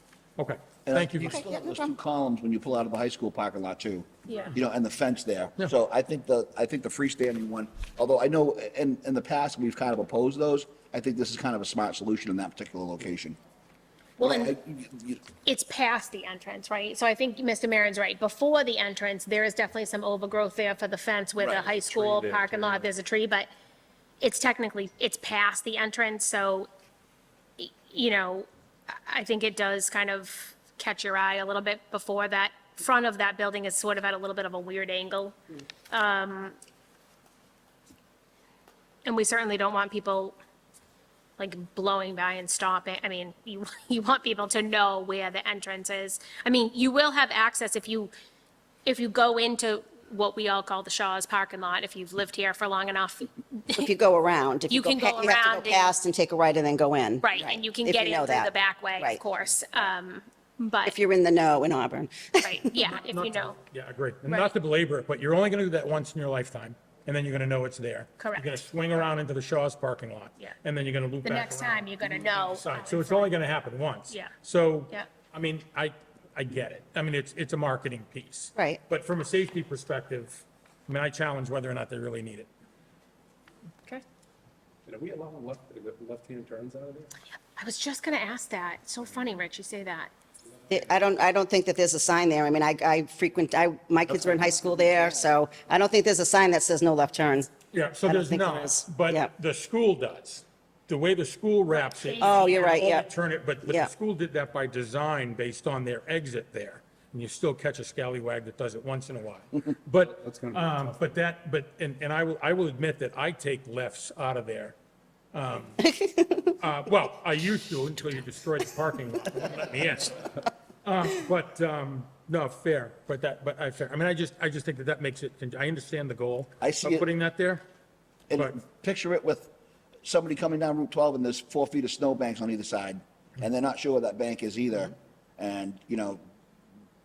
okay, And I- thank you. Uh, You still have those two columns when you pull out of the high school parking lot too. Yeah. You know, and the fence there. Yeah. So I think the, I think the freestanding one, although I know in, in the past, we've kind of opposed those. I think this is kind of a smart solution in that particular location. Well, But I- and- I- you- it's past the entrance, right? So I think Mr. Maron's right. Before the entrance, there is definitely some overgrowth there for the fence with Right, a there's a high school parking lot, there's a tree, but it's technically, it's past the entrance, so, y- you know, I- I think it does kind of catch your eye a little bit before that. Front of that building is sort of at a little bit of a weird angle. Um, Mm. And we certainly don't want people like blowing by and stopping. I mean, you, you want people to know where the entrance is. I mean, you will have access if you, if you go into what we all call the Shaw's parking lot, if you've lived here for long enough, If you go around, if you You go, can pa- go you have around to go and- past and take a right and then go in. right? And you can if get know in through the that. back way, of Right. course. Um, but, If you're in the know in Auburn. right, yeah, if you know. Yeah, agreed. And Right. not to belabor it, but you're only going to do that once in your lifetime, and then you're going to know it's there. Correct. You're going to swing around into the Shaw's parking lot. Yeah. And then you're going to loop The back next around. time, you're gonna know. side. So it's only going to happen once. Yeah. So, Yeah. I mean, I, I get it. I mean, it's, it's a marketing piece. Right. But from a safety perspective, I mean, I challenge whether or not they really need it. Okay. And are we allowing left, left-hand turns out of there? I was just gonna ask that. It's So funny, Rich, you say that. It- I don't, I don't think that there's a sign there. I mean, I, I frequent, I, my kids were in high school there, so I don't think there's a sign that says no left turn. Yeah, I so don't there's think there not, is. Yeah. but the school does. The way the school wraps it. Oh, you're right, you yeah. Turn it, but but the Yeah. school did that by design based on their exit there. And you still catch a scallywag that does it once in a while. But, gonna be um, but that, but, and, and I will, I will admit that I take lefts out of there. Um, uh, Well, I used to until you destroyed the parking lot. It wouldn't Let me in. Um, But, um, no, fair, but that, but I, fair. I mean, I just, I just think that that makes it, I understand the goal. I see Of it- putting that there. Right. And picture it with somebody coming down Route 12 and there's four feet of snow banks on either side. And they're not sure where that bank is either. And, you know,